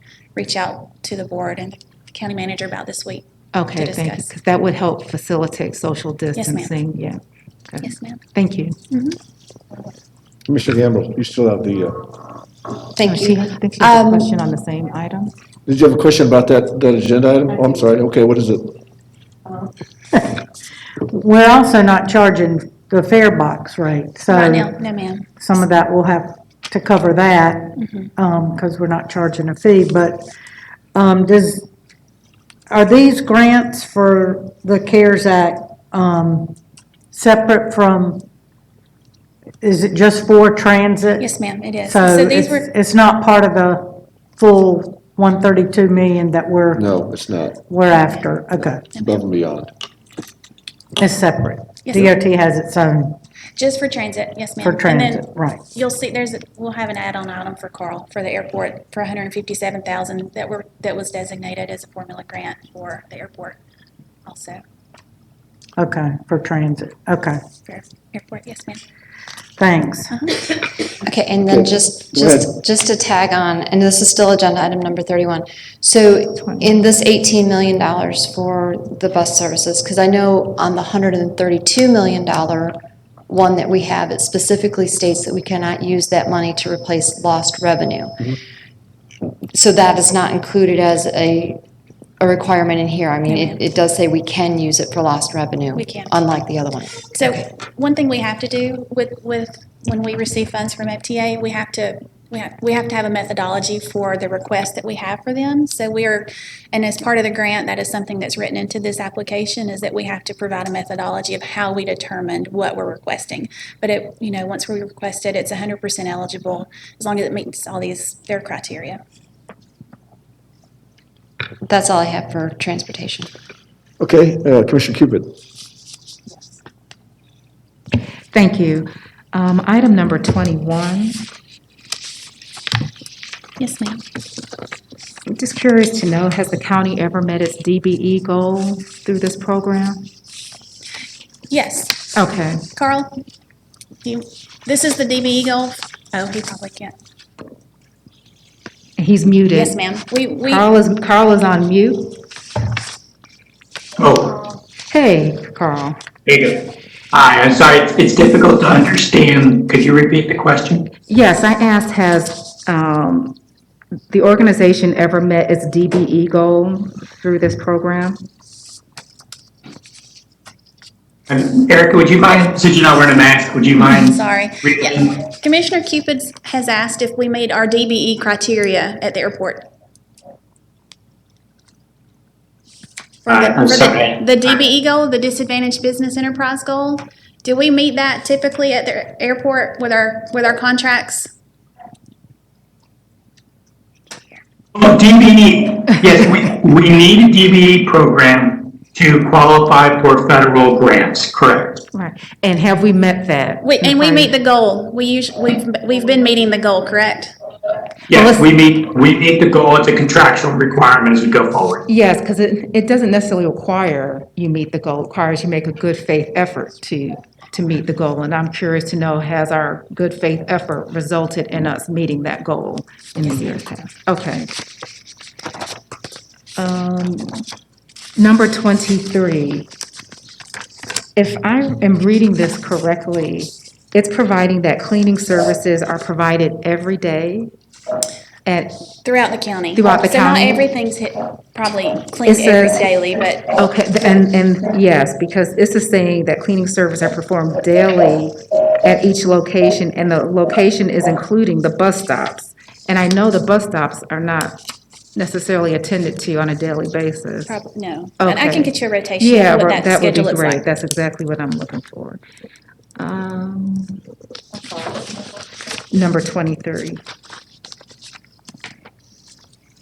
reach out to the board and the county manager about this week. okay, thank you, discuss. because that would help facilitate social distancing, yeah. Okay. Yes, ma'am. Thank you. Commissioner Gamble, you still have the, uh, Thank She you. has- I think she has a Um, question on the same item. did you have a question about that, that agenda item? Oh, I'm sorry, okay, what is it? We're also not charging the fare box rate, Right now, so no, ma'am. some of that will have to cover that, Mm-hmm. because we're not charging a fee, but um, does, are these grants for the CARES Act um, separate from, is it just for transit? Yes, ma'am, it is. So So these it's, were, it's not part of the full 132 million that we're, No, it's not, we're after, okay, it's above and beyond. it's separate. Yes, DOT has its own just for transit, yes, ma'am. for And then transit, right. You'll see, there's, a- we'll have an add-on item for Carl, for the airport, for 157,000 that were, that was designated as a formula grant for the airport also. Okay, for transit, okay, For airport, yes, ma'am. Uh-huh. thanks. Okay, and then Okay, just, go ahead. just, just to tag on, and this is still agenda item number 31. So in this $18 million for the bus services, because I know on the $132 million one that we have, it specifically states that we cannot use that money to replace lost revenue. Mm-hmm. So that is not included as a, a requirement in here. I mean, it, it does say we can use it for lost revenue. We can. Unlike the other one. So one thing we have to do with, with, when we receive funds from FTA, we have to, we have, we have to have a methodology for the request that we have for them. So we are, and as part of the grant, that is something that's written into this application, is that we have to provide a methodology of how we determined what we're requesting. But it, you know, once we request it, it's hundred percent eligible, as long as it meets all these, their criteria. That's all I have for transportation. Okay, uh, Commissioner Cupid, Thank you. Um, Item number 21, Yes, ma'am. I'm just curious to know, has the county ever met its DBE goal through this program? Yes, Okay, Carl? Do you, this is the DBE goal? Oh, he probably can't. he's muted. Yes, ma'am. We, we. Carl is, Carl is on mute. Oh, Hey, Carl. there you go. Hi, I'm sorry, it's- it's difficult to understand. Could you repeat the question? Yes, I asked, has um, the organization ever met its DBE goal through this program? Um, Erica, would you mind, since you're not wearing a mask, would you mind? Sorry. repeating? Yeah. Commissioner Cupid has asked if we made our DBE criteria at the airport. For the- I- I'm for the- sorry. The DBE goal, the disadvantaged business enterprise goal, do we meet that typically at the airport with our, with our contracts? Oh, DBE, yes, we, we need a DBE program to qualify for federal grants, correct? Right, and have we met that? We- And we meet the goal. We usually, we've, we've been meeting the goal, correct? Yes, we meet, we meet the goal, it's a contractual requirement as we go forward. Yes, because it, it doesn't necessarily require you meet the goal, it requires you make a good faith effort to, to meet the goal. And I'm curious to know, has our good faith effort resulted in us meeting that goal in the years past? Okay. Um, Number 23. If I am reading this correctly, it's providing that cleaning services are provided every day at, Throughout the county. Throughout the So county. not everything's hit, probably cleaned It every says- daily, but Okay, th- and, and yes, because this is saying that cleaning services are performed daily at each location, and the location is including the bus stops. And I know the bus stops are not necessarily attended to on a daily basis. prob, no. But I Okay. can get you a rotation Yeah, of ro- what that that would be schedule looks great, like. that's exactly what I'm looking for. Um, Number twenty-three.